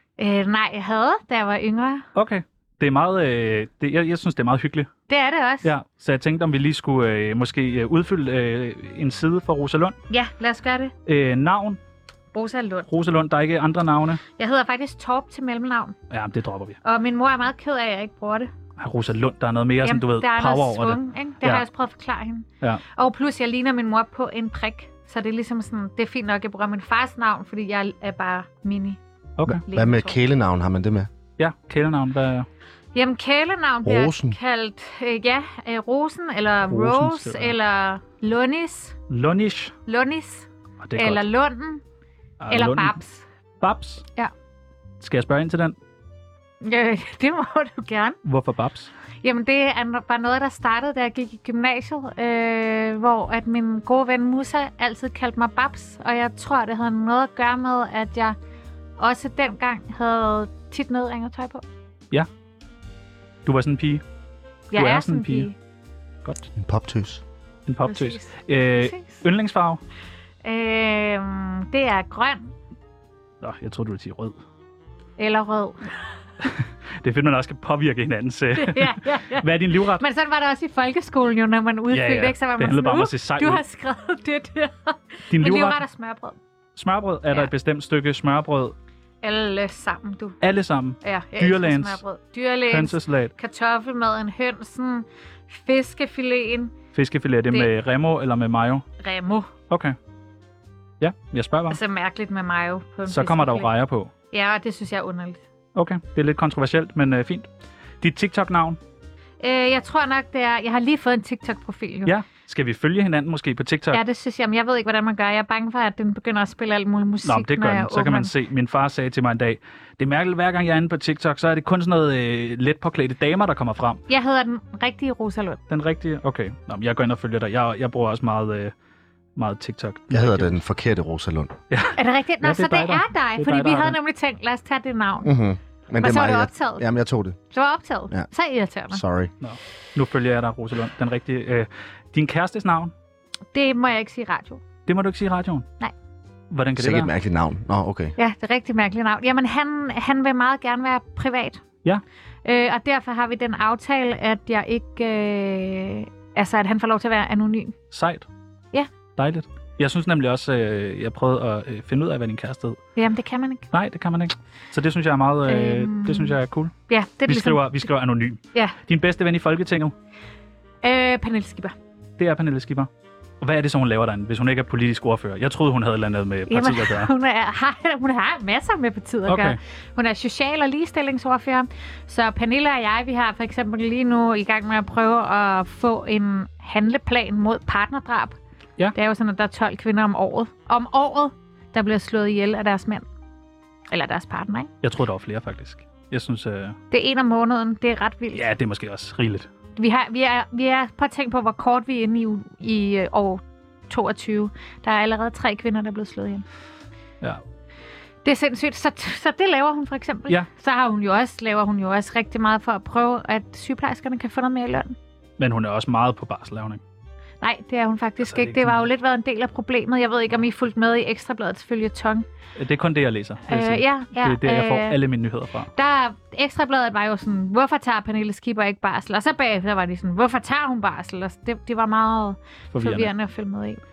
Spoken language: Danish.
Øh, nej, jeg havde, da jeg var yngre. Okay. Det er meget, øh, det, jeg, jeg synes, det er meget hyggeligt. Det er det også. Ja. Så jeg tænkte, om vi lige skulle øh, måske øh, udfylde øh, en side for Rosalund. ja lad os gøre det. Øh, navn. Rosa Lund. Rosalund, der er ikke andre navne. Jeg hedder faktisk Torp til mellemnavn. Ja, men det dropper vi. Og min mor er meget ked af, at jeg ikke bruger det. Ej, Rosalund, der er noget mere, som du ved, der er power noget over det. svung, Ikke? Det Ja. ja. har jeg også prøvet at forklare hende. Ja. Og plus, jeg ligner min mor på en prik. Så det er ligesom sådan, det er fint nok, at jeg bruger min fars navn, fordi jeg er bare mini. Okay. Hvad med kælenavn har man det med? Ja, kælenavn, hvad Jamen, kælenavn bliver Rosen. kaldt, øh, ja, øh, Rosen, eller Rosen, Rose, siger jeg. eller Lunnis, Lunnish. Lunnis, Oh, det er eller godt. Lunden, Ej, eller Lunden. Babs. Babs. Ja. Skal jeg spørge ind til den? Øh, det må du gerne. Hvorfor Babs? Jamen, det er no- bare noget, der startede, da jeg gik i gymnasiet, øh, hvor at min gode ven Musa altid kaldte mig Babs, og jeg tror, det havde noget at gøre med, at jeg også dengang havde tit nedringet tøj på. Du var sådan en pige. Jeg Du er er sådan sådan en en pige. pige. Godt. En poptøs. En poptøs. Præcis. Øh, Præcis. yndlingsfarve? Øh, det er grøn Nå, jeg tror du ville sige rød. eller rød. Det er fedt, man også kan påvirke hinandens... øh, ja, ja, ja. Hvad er din livret? Men sådan var det også i folkeskolen jo, når man udfyldte, Ja, ja. ikke? Så var Det man handlede sådan, bare om "Uh, at se sej Du ud." har skrevet det der. Din Men livret? livret og smørbrød. Smørbrød? Er der Ja. et bestemt stykke smørbrød? Alle sammen, du. Alle sammen. Ja, jeg elsker Dyrlægens. smørbrød. Dyrlægens. Hønsesalat, Kartoffelmaden, hønsen, fiskefiléen, fiskefilet, er det, det Det- med remo eller med mayo? remo. Okay. Ja, jeg spørger bare. Altså mærkeligt med mayo på en Så kommer der jo Altså, fiskefilet. rejer på. Ja, og det synes jeg er underligt. Okay, det er lidt kontroversielt, men øh, fint. Dit TikTok-navn? Øh, jeg tror nok, det er... Jeg har lige fået en TikTok-profil, jo. Ja. Skal vi følge hinanden måske på TikTok? Ja, det synes jeg. Men jeg ved ikke, hvordan man gør. Jeg er bange for, at den begynder at spille alt muligt musik, Nå, men det når gør jeg den. Så kan man åbner se. Min far sagde til mig en dag, det er mærkeligt, hver gang jeg er inde på TikTok, så er det kun sådan noget øh, let påklædte damer, der kommer frem. den. Jeg hedder den rigtige Rosalund. Den rigtige? Okay. Nå, men jeg går ind og følger dig. Jeg, jeg bruger også meget, øh, meget TikTok. Jeg hedder den forkerte Rosalund. Er det rigtigt? Nå, Ja, det så er det dig, der- er dig. det er fordi dig, der vi har havde det. nemlig tænkt, lad os tage det navn. Mm. Mm-hmm. Men Og så var du jeg- optaget. Jamen, jeg tog det. Du var optaget. Ja. Ja. Så irriterende. Sorry. Nu følger jeg dig, Rosalund. Den rigtige. Øh, din kærestes navn, Det må jeg ikke sige i radio. det må du ikke sige i radioen. Nej. Hvordan kan Det er ikke det et være? mærkeligt navn. Nå, okay. Ja, det er rigtig mærkeligt navn. Jamen, han, han vil meget gerne være privat. Ja. Øh, og derfor har vi den aftale, at jeg ikke... Øh, Altså, at han får lov til at være anonym. Sejt. Ja. Dejligt. Jeg synes nemlig også, øh, jeg prøvede at øh, finde ud af, hvad din kæreste hed. Jamen, det kan man ikke. Nej, det kan man ikke. Så det synes jeg er meget, øh, Øhm, det synes jeg er cool. Ja, det er Vi ligesom... skriver, vi skriver anonym. Ja. Din bedste ven i Folketinget, Øh, Pernille Skipper. det er Pernille Skipper. Og hvad er det så, hun laver derinde, hvis hun ikke er politisk ordfører? Jeg troede, hun havde et eller andet med partiet at gøre. Hun, er, har, hun har masser med partiet at Okay. gøre. Hun er social- og ligestillingsordfører. Så Pernille og jeg, vi har for eksempel lige nu i gang med at prøve at få en handleplan mod partnerdrab. Ja. Det er jo sådan, at der er 12 kvinder om året, om året der bliver slået ihjel af deres mænd. Eller deres partner, ikke? Jeg troede, der var flere, faktisk. Jeg synes, øh, Det er en om måneden. Det er ret vildt. ja, det er måske også rigeligt. Vi, har, vi, er, vi er, prøv at tænke på, hvor kort vi er inde i, u- i øh, år 22. Der er allerede tre kvinder, der er blevet slået ihjel. Ja. Det er sindssygt. Så, så det laver hun for eksempel. Ja. Så har hun jo også, laver hun jo også rigtig meget for at prøve, at sygeplejerskerne kan få noget mere i løn. Men hun er også meget på barsel, er hun ikke? Nej, det er hun faktisk Altså, det er ikke. ikke Det var sådan- jo lidt været en del af problemet. Jeg ved ikke, om I fulgte med i Ekstrabladets følgetong. Det er kun det, jeg læser. vil jeg Øh, sige. ja, ja. det er der, jeg får øh, alle mine nyheder fra. der ekstrabladet var jo sådan, hvorfor tager Pernille Skipper ikke barsel? Og så bagefter var de sådan, hvorfor tager hun barsel? Og det, det var meget Forvirrende. forvirrende. forvirrende at følge med i.